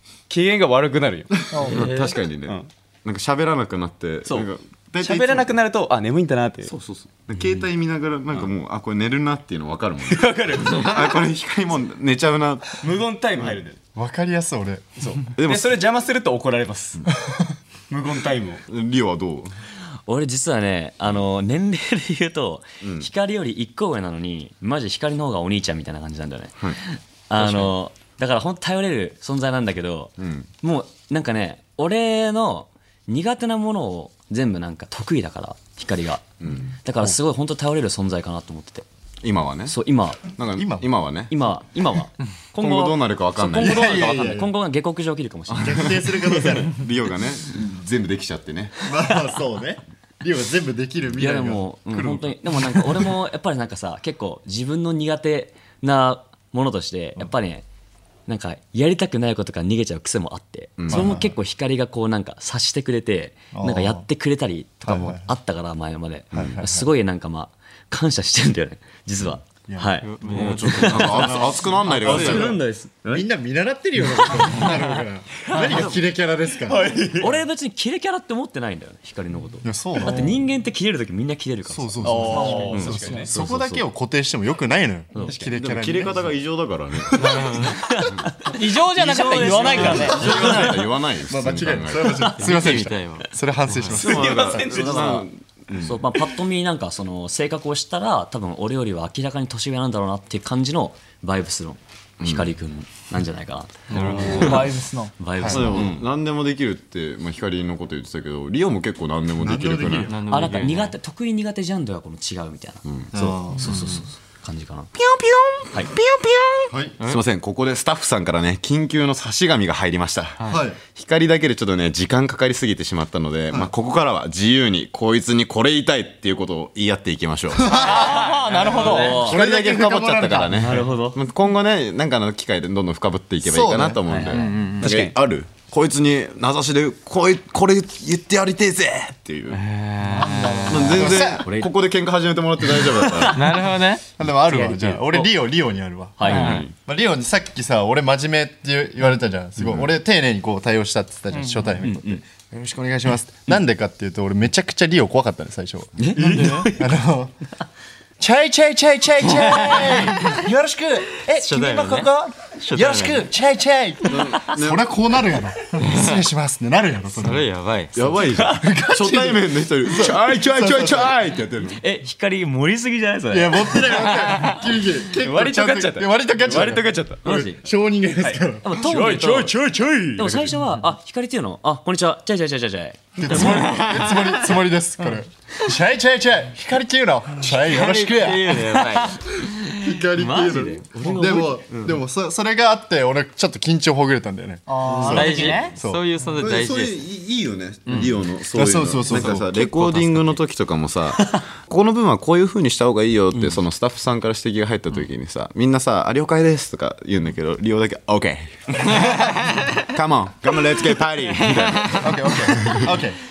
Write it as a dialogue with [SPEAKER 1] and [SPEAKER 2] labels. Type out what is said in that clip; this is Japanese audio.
[SPEAKER 1] 機嫌が悪くな るよ
[SPEAKER 2] まあ 確かにねなん
[SPEAKER 1] ん
[SPEAKER 2] か喋らなくなって
[SPEAKER 1] そう
[SPEAKER 2] なんか大体いつも
[SPEAKER 1] 喋らなくなるとあ眠いんだなって
[SPEAKER 2] そうそうそう携帯見ながらなんかもう、あこれ寝るなっていうの分かるもんね 分かるあこれ光もう寝ちゃうな
[SPEAKER 1] 無言タイム入るんだよ
[SPEAKER 3] わかりやすい俺
[SPEAKER 1] そう
[SPEAKER 2] で
[SPEAKER 1] で
[SPEAKER 2] も
[SPEAKER 1] それ邪魔すると怒られます無言タイムを
[SPEAKER 2] リオはどう
[SPEAKER 4] 俺実はねあの年齢で言うと、光より1個上なのにマジ光の方がお兄ちゃんみたいな感じなんだよね、あのだから本当頼れる存在なんだけど、もうなんかね俺の苦手なものを全部なんか得意だから光が、だからすごい本当頼れる存在かなと思ってて
[SPEAKER 2] 今はね
[SPEAKER 4] そう今
[SPEAKER 2] なんか
[SPEAKER 3] 今は
[SPEAKER 2] 今はね
[SPEAKER 4] 今は 今は
[SPEAKER 2] 今後どうなるか分かんない
[SPEAKER 4] そう今後どうなるか分
[SPEAKER 3] いやい
[SPEAKER 4] かん
[SPEAKER 3] や
[SPEAKER 4] ないい
[SPEAKER 3] や
[SPEAKER 4] 今後は下克上起きるかもしれない
[SPEAKER 3] 逆転する可能性ある
[SPEAKER 2] リオがね全部できちゃってね
[SPEAKER 3] まあそうねリオは全部できる
[SPEAKER 4] い
[SPEAKER 3] 未
[SPEAKER 4] や
[SPEAKER 3] 来
[SPEAKER 4] で
[SPEAKER 3] が
[SPEAKER 4] も、うん、本当にでもなんか俺もやっぱりなんかさ 結構自分の苦手なものとしてやっぱりねなんかやりたくないことから逃げちゃう癖もあって、それも結構光がこうなんか察してくれて、
[SPEAKER 3] あー
[SPEAKER 4] なんかやってくれたりとかもあったから前まで、すごいなんかまあ感謝してるんだよね実は、はい
[SPEAKER 2] もう ちょっとなんか熱熱くなんないでくださいよ
[SPEAKER 3] みんな見習ってるようなことになるから何がキレキャラですか、い、い
[SPEAKER 4] 俺別にキレキャラって思ってないんだよね光のこと
[SPEAKER 3] やそう
[SPEAKER 4] だって人間って切れる時みんな切れるからさ
[SPEAKER 3] そうそうそう確かにねそこだけを固定してもよくないのよキレキ
[SPEAKER 2] で
[SPEAKER 3] ャ
[SPEAKER 2] も
[SPEAKER 3] ラ
[SPEAKER 2] 切れ方が異常だ からね
[SPEAKER 5] ば異常じゃなかったら言わないからね
[SPEAKER 2] 異常じゃないと言わないよ
[SPEAKER 3] まあ間違いない
[SPEAKER 2] 普
[SPEAKER 3] そ
[SPEAKER 2] 通
[SPEAKER 3] れ
[SPEAKER 2] に考
[SPEAKER 3] は間違いないすいませんで
[SPEAKER 6] み
[SPEAKER 3] した
[SPEAKER 6] いわ
[SPEAKER 3] たそれ反省します
[SPEAKER 2] えたら
[SPEAKER 4] だから、そうまあ、パッと見なんかその性格をしたら多分俺よりは明らかに年上なんだろうなっていう感じのバイブスの光くんなんじゃないかな、
[SPEAKER 5] バイブスの
[SPEAKER 4] バイブス
[SPEAKER 2] まあで
[SPEAKER 4] の、
[SPEAKER 2] も何でもできるって、まあ、光のこと言ってたけどリオも結構何でもできるから
[SPEAKER 6] 何でも
[SPEAKER 4] あ
[SPEAKER 6] い
[SPEAKER 4] ないん
[SPEAKER 6] けど
[SPEAKER 4] か
[SPEAKER 6] ね
[SPEAKER 4] 苦手得意苦手ジャンルはこの違うみたいな、そうそうそうそうそう感じかなはい
[SPEAKER 2] すいませんここでスタッフさんからね緊急の差し紙が入りました、
[SPEAKER 3] はい
[SPEAKER 2] 光だけでちょっとね時間かかりすぎてしまったので、まあ、ここからは自由にこいつにこれ言いたいっていうことを言い合っていきましょう
[SPEAKER 5] ああなるほど
[SPEAKER 2] 光だけ深掘っちゃったからね
[SPEAKER 4] なるほど
[SPEAKER 2] まあ今後ねなんかの機会でどんどん深掘っていけばいいかなと思うんで、確かにあるこいつに名指しでこいこれ言ってやりてえぜっていう、まあ全然ここで喧嘩始めてもらって大丈夫だ から
[SPEAKER 6] なるほどね
[SPEAKER 3] あでもあるわじゃあ俺リオリオにあるわ
[SPEAKER 4] はい、
[SPEAKER 3] まあ、リオにさっきさ俺真面目って言われたじゃんすごい、俺丁寧にこう対応したって言ったじゃん、初対面にとって、よろしくお願いしますって、なんでかっていうと俺めちゃくちゃリオ怖かったね最初え あの チャイチャイチャイチャイチャイよろしくえ君もここ
[SPEAKER 6] よろしく
[SPEAKER 3] チェイチェイ そりゃこうなるやろ失礼しますってなるやろそ
[SPEAKER 6] それやば い
[SPEAKER 2] やばいじゃん初対面の人 より「ちょいちょいちょいちょい」ってやってるの
[SPEAKER 4] え、光盛りすぎじゃないそ
[SPEAKER 3] い
[SPEAKER 4] れ。
[SPEAKER 3] や持ってない持って ないキリキリ結構
[SPEAKER 1] 割と勝っちゃった
[SPEAKER 3] いや割と勝っちゃった
[SPEAKER 1] 割と勝っちゃった
[SPEAKER 4] マジ
[SPEAKER 3] 小人間ですから
[SPEAKER 4] でも、トーンで言うと
[SPEAKER 2] ょいちょい
[SPEAKER 4] でも最初は、あ、光っていうのあ、こんにちは。ちゃいちゃいちゃいちゃいちゃい。
[SPEAKER 3] でつもりつ もりつもりですこれチェイチェイチェイ光っていうのチェイよろしくや
[SPEAKER 6] っていうのやばい
[SPEAKER 3] 光っていうのでもでもそそれがあって俺ちょっと緊張ほぐれたんだよね
[SPEAKER 5] あー
[SPEAKER 6] 大事
[SPEAKER 5] ね
[SPEAKER 6] そうういう存在大事
[SPEAKER 2] そう
[SPEAKER 6] で
[SPEAKER 2] いう
[SPEAKER 6] す
[SPEAKER 2] いいよね、リオのそういうの
[SPEAKER 3] そうそうそうそう
[SPEAKER 2] なんかさレコーディングの時とかも さこの部分はこういう風にした方がいいよって、そのスタッフさんから指摘が入った時にさみんなさ「あ了解です」とか言うんだけどリオだけ「OK」「カモンカモンレッツゲーパーティー」みたい な。
[SPEAKER 3] オッケーオッケーオ ッケー